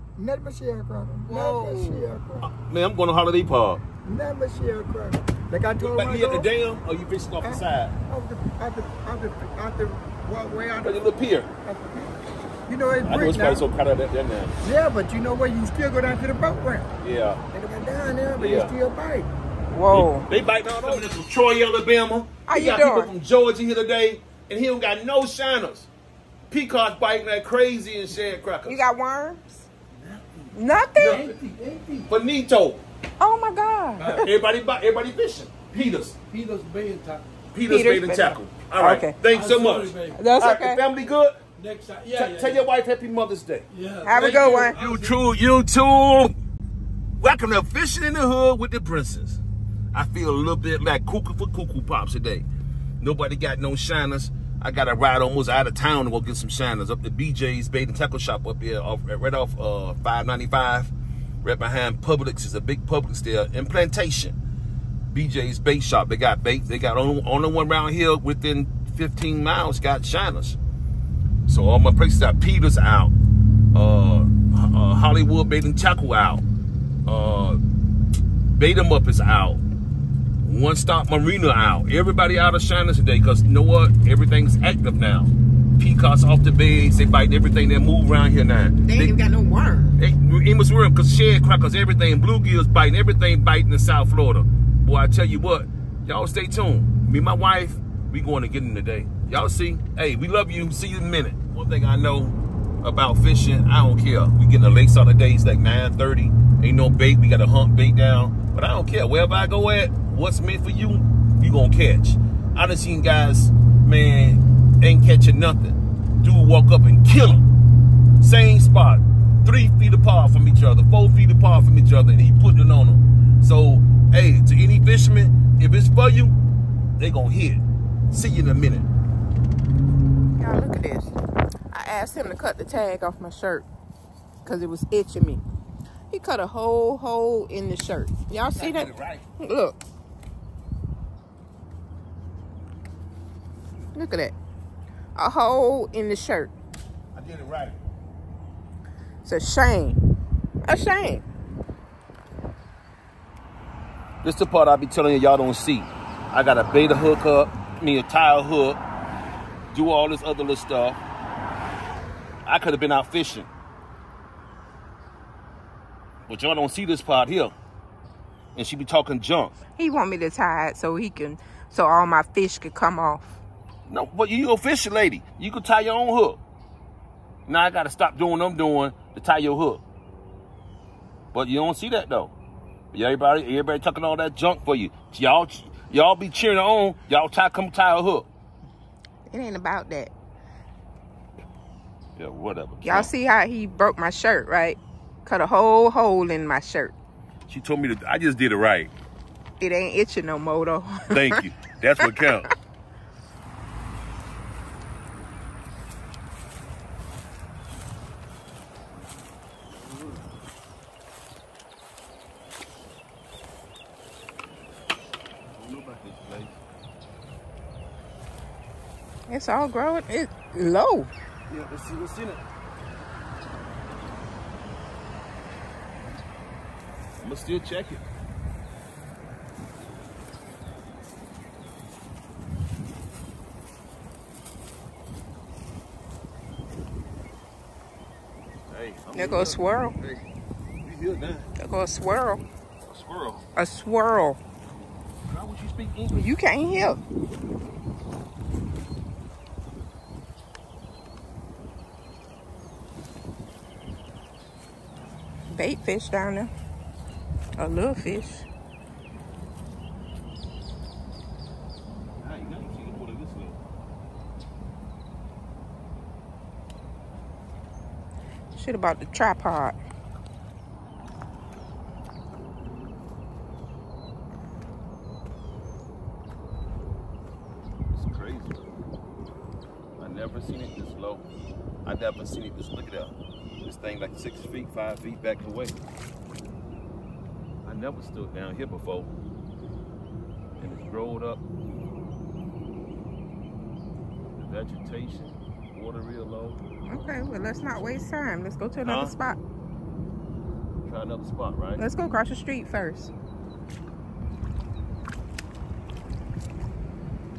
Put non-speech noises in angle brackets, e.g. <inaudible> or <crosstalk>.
Nothing but. Whoa. Nothing but shellcracker. Man, I'm going to holiday park. Nothing but shellcracker. Like I told Back my here at the dam, or you fishing off the side? Out the, out the, out the, out the walkway, out the, little pier? you know it's I know it's now. probably so crowded out there now. Yeah, but you know what? You still go down to the boat ramp. Yeah. They got down there, but Yeah. they still bite. Whoa. They biting all over. From Troy, Alabama. How you got people from Georgia here today, and he don't got no shiners. Peacocks biting like crazy and shellcrackers. You got worms? Nothing? Nothing? Bonito. Oh my God. Uh, everybody, everybody fishing. Peters. Peter's bait time. Peters, Peters bait and tackle. All right. Okay. Thanks so much. That's All right, okay. the family good? Next time. T- Yeah, yeah. Tell your wife Happy Mother's Day. yeah. Have a good you. one. YouTube, YouTube. Welcome to Fishing in the Hood with the Brinsons. I feel a little bit like cuckoo for cuckoo pops today. Nobody got no shiners. I got to ride almost out of town to go get some shiners up at BJ's Bait and Tackle Shop up here, off, right off uh, 595, right behind Publix. Is a big Publix there in Plantation. BJ's Bait Shop. They got bait. They got only, only one around here within 15 miles got shiners. So all my places got Peters out, uh, uh, Hollywood Bait and Tackle out, uh, Bait 'em Up is out, One Stop Marina out. Everybody out of Shiners today because you know what? Everything's active now. Peacocks off the beds. They biting everything that move around here now. They ain't even got no worm. Hey, Amos Worm, cause shellcrackers, everything, bluegills biting, everything biting in South Florida. Boy, I tell you what, y'all stay tuned. Me and my wife, we going to get in today. Y'all see? Hey, we love you. See you in a minute. One thing I know about fishing, I don't care. We getting the lakes on the days like 9:30. Ain't no bait. We got to hunt bait down. But I don't care. Wherever I go at, what's meant for you, you gonna catch. I done seen guys, man, ain't catching nothing. Dude walk up and kill him. Same spot, three feet apart from each other, four feet apart from each other, and he putting it on them. So, hey, to any fisherman, if it's for you, they gonna hit. See you in a minute. Y'all look at this. I asked him to cut the tag off my shirt because it was itching me. He cut a whole hole in the shirt. Y'all see that? right. Look. Look at that. A hole in the shirt. I did it right. It's a shame. A shame. This the part I be telling you y'all don't see. I got a beta hook up, me a tire hook, do all this other little stuff. I could have been out fishing. But y'all don't see this part here. And she be talking junk. He want me to tie it so he can, so all my fish could come off. No, but you a fishing lady. You can tie your own hook. Now I gotta stop doing what I'm doing to tie your hook. But you don't see that though. Everybody, everybody talking all that junk for you. Y'all, y'all be cheering on. Y'all tie, come tie a hook. It ain't about that. Yeah, whatever. Y'all see how he broke my shirt, right? Cut a whole hole in my shirt. She told me to. I just did it right. It ain't itching no more though. Thank you. That's what counts. <laughs> it's all growing. It's low. Yeah, let's see what's in it. I'm gonna still check it. Hey, There go a swirl. Hey, you now? There go a swirl. A squirrel. A swirl. How would you speak English? You can't hear. Bait fish down there. I love fish. Shit about the tripod. It's crazy. I never seen it this low. I never seen it this. Look at that. This thing like six feet, five feet back away. Never stood down here before. And it's growed up. The vegetation, water real low. Okay, well, let's not waste time. Let's go to another Huh? spot. Try another spot, right? Let's go across the street first.